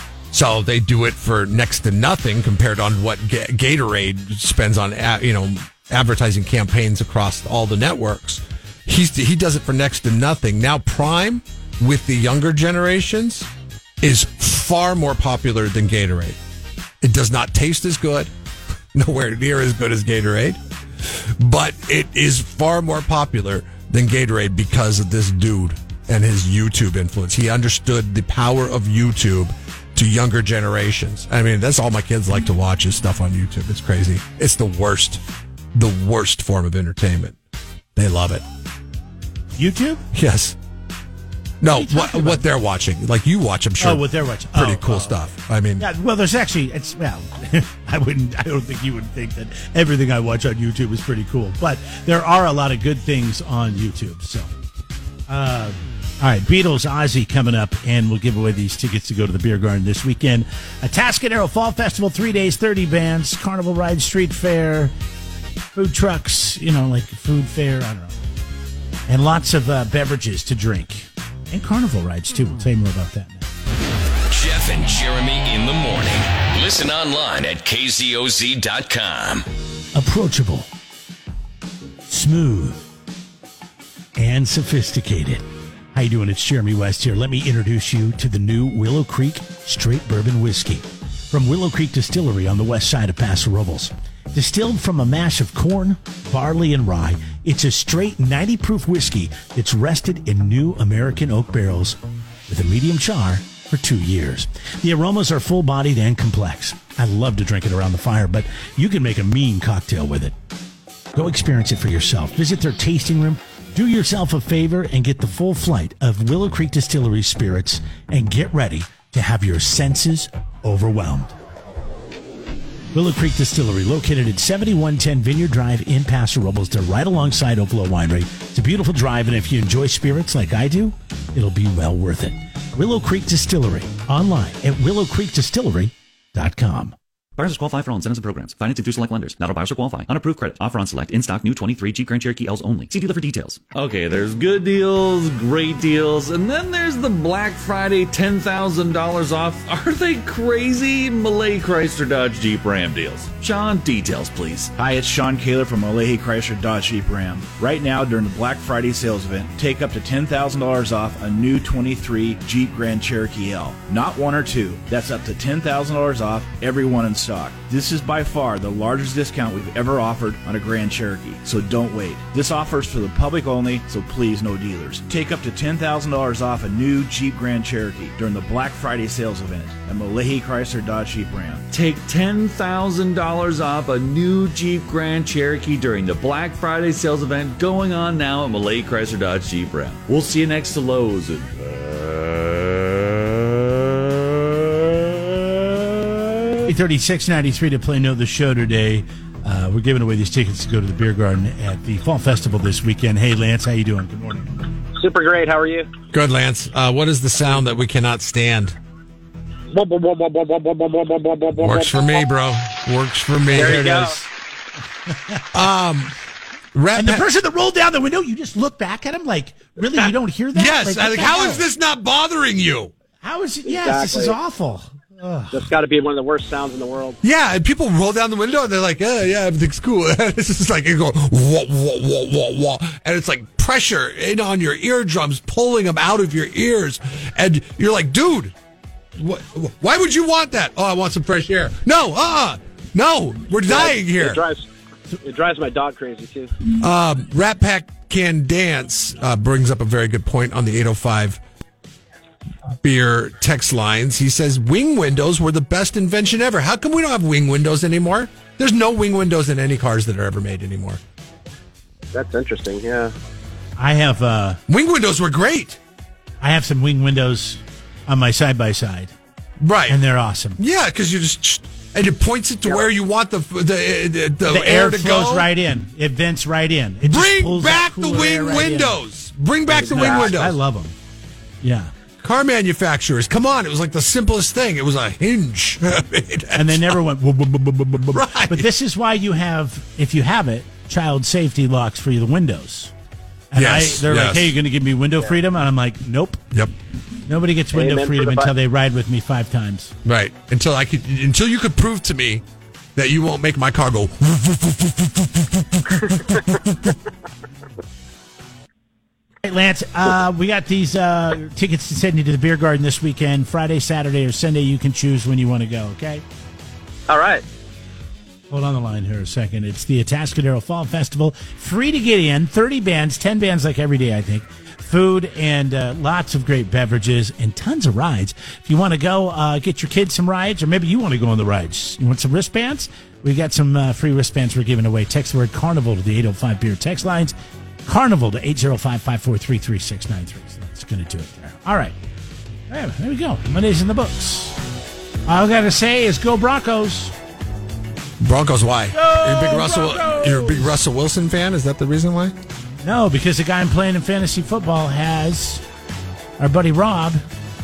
So they do it for next to nothing compared on what Ga- Gatorade spends on a- you know advertising campaigns across all the networks. He's he does it for next to nothing. Now Prime with the younger generations is far more popular than Gatorade. It does not taste as good, nowhere near as good as Gatorade, but it is far more popular than Gatorade because of this dude and his YouTube influence. He understood the power of YouTube to younger generations. I mean, that's all my kids like to watch is stuff on YouTube. It's crazy. It's the worst, the worst form of entertainment. They love it. YouTube? Yes. No, What what, what they're watching. Like you watch, I'm sure. Oh, what they're watching. Pretty Oh, cool oh. stuff. I mean, Yeah, well, there's actually it's well, I wouldn't. I don't think you would think that everything I watch on YouTube is pretty cool, but there are a lot of good things on YouTube. So, uh, all right, Beatles, Ozzy coming up, and we'll give away these tickets to go to the Beer Garden this weekend. Atascadero Fall Festival, three days, thirty bands, Carnival Ride, Street Fair, food trucks, you know, like food fair. I don't know, and lots of uh, beverages to drink, and carnival rides too. We'll tell you more about that. Now. Jeff and Jeremy in the morning. Listen online at kzoz.com. approachable, smooth, and sophisticated. How you doing? It's Jeremy West here. Let me introduce you to the new Willow Creek Straight Bourbon Whiskey from Willow Creek Distillery on the west side of Paso Robles. Distilled from a mash of corn, barley, and rye, it's a straight 90 proof whiskey that's rested in new American oak barrels with a medium char for two years. The aromas are full bodied and complex. I love to drink it around the fire, but you can make a mean cocktail with it. Go experience it for yourself. Visit their tasting room. Do yourself a favor and get the full flight of Willow Creek Distillery spirits and get ready to have your senses overwhelmed. Willow Creek Distillery, located at 7110 Vineyard Drive in Paso Robles. They're right alongside Overflow Winery. It's a beautiful drive, and if you enjoy spirits like I do, it'll be well worth it. Willow Creek Distillery, online at willowcreekdistillery.com. Buyers qualify for all incentives and programs. Financing through select lenders. Not all buyers will qualify. Unapproved credit. Offer on select. In stock. New 23 Jeep Grand Cherokee L's only. See dealer for details. Okay, there's good deals, great deals, and then there's the Black Friday $10,000 off. Are they crazy? Mullahey Chrysler Dodge Jeep Ram deals. Sean, details, please. Hi, it's Sean Kaler from Mullahey Chrysler Dodge Jeep Ram. Right now, during the Black Friday sales event, take up to $10,000 off a new 23 Jeep Grand Cherokee L. Not one or two. That's up to $10,000 off every one in stock. This is by far the largest discount we've ever offered on a Grand Cherokee, so don't wait. This offer's for the public only, so please no dealers. Take up to $10,000 off a new Jeep Grand Cherokee during the Black Friday sales event at Mullahey Chrysler Dodge Jeep Ram. Take $10,000 off a new Jeep Grand Cherokee during the Black Friday sales event going on now at Mullahey Chrysler Dodge Jeep Ram. We'll see you next to Lowe's. And, uh... Eight thirty six ninety three 93 to play Know the Show today. Uh, we're giving away these tickets to go to the beer garden at the fall festival this weekend. Hey, Lance, how you doing? Good morning. Super great. How are you? Good, Lance. Uh, what is the sound that we cannot stand? Works for me, bro. Works for me. There, it is. um, Rat and the person that rolled down the window, you just look back at him like, really, you don't hear that? Yes. Like, like how is this not bothering you? How is it? Yes, exactly. this is awful awful. That's got to be one of the worst sounds in the world. Yeah, and people roll down the window and they're like, "Yeah, yeah, everything's cool." it's just like you go wah wah wah wah wah, and it's like pressure in on your eardrums, pulling them out of your ears, and you're like, "Dude, what, why would you want that?" Oh, I want some fresh air. No, uh, uh no, we're dying here. It drives, it drives my dog crazy too. Um, Rat Pack Can Dance uh, brings up a very good point on the 805 beer text lines. He says wing windows were the best invention ever. How come we don't have wing windows anymore? There's no wing windows in any cars that are ever made anymore. That's interesting. Yeah. I have uh, Wing windows were great. I have some wing windows on my side by side, Right. and they're awesome. yeah, because you just and it points it to where you want the the the, the, The air to flows go. right in. It vents right in. It just Bring pulls back the wing right in. windows. Bring back the wing windows. I love them. Yeah. Car manufacturers. Come on, it was like the simplest thing. It was a hinge, and they never went. Right. But this is why you have, if you have it, child safety locks for the windows. And Yes, I, they're yes. like, "Hey, you're going to give me window freedom?" And I'm like, "Nope, Yep. nobody gets window Amen freedom until they ride with me five times." Right. Until I could until you could prove to me that you won't make my car go Hey, Lance, uh, we got these uh, tickets to send you to the beer garden this weekend, Friday, Saturday, or Sunday. You can choose when you want to go. Okay. All right. Hold on the line here a second. It's the Atascadero Fall Festival. Free to get in. 30 bands, 10 bands like every day, I think. Food and uh, lots of great beverages and tons of rides. If you want to go, uh, get your kids some rides, or maybe you want to go on the rides. You want some wristbands? We got some uh, free wristbands we're giving away. Text the word Carnival to the 805 Beer text lines. Carnival to 805 543 3693. So that's going to do it there. All right. Yeah, there we go. Monday's in the books. All I got to say is go Broncos. Broncos, why? you're a big Russell. Broncos! You're a big Russell Wilson fan. Is that the reason why? No, because the guy I'm playing in fantasy football has our buddy Rob.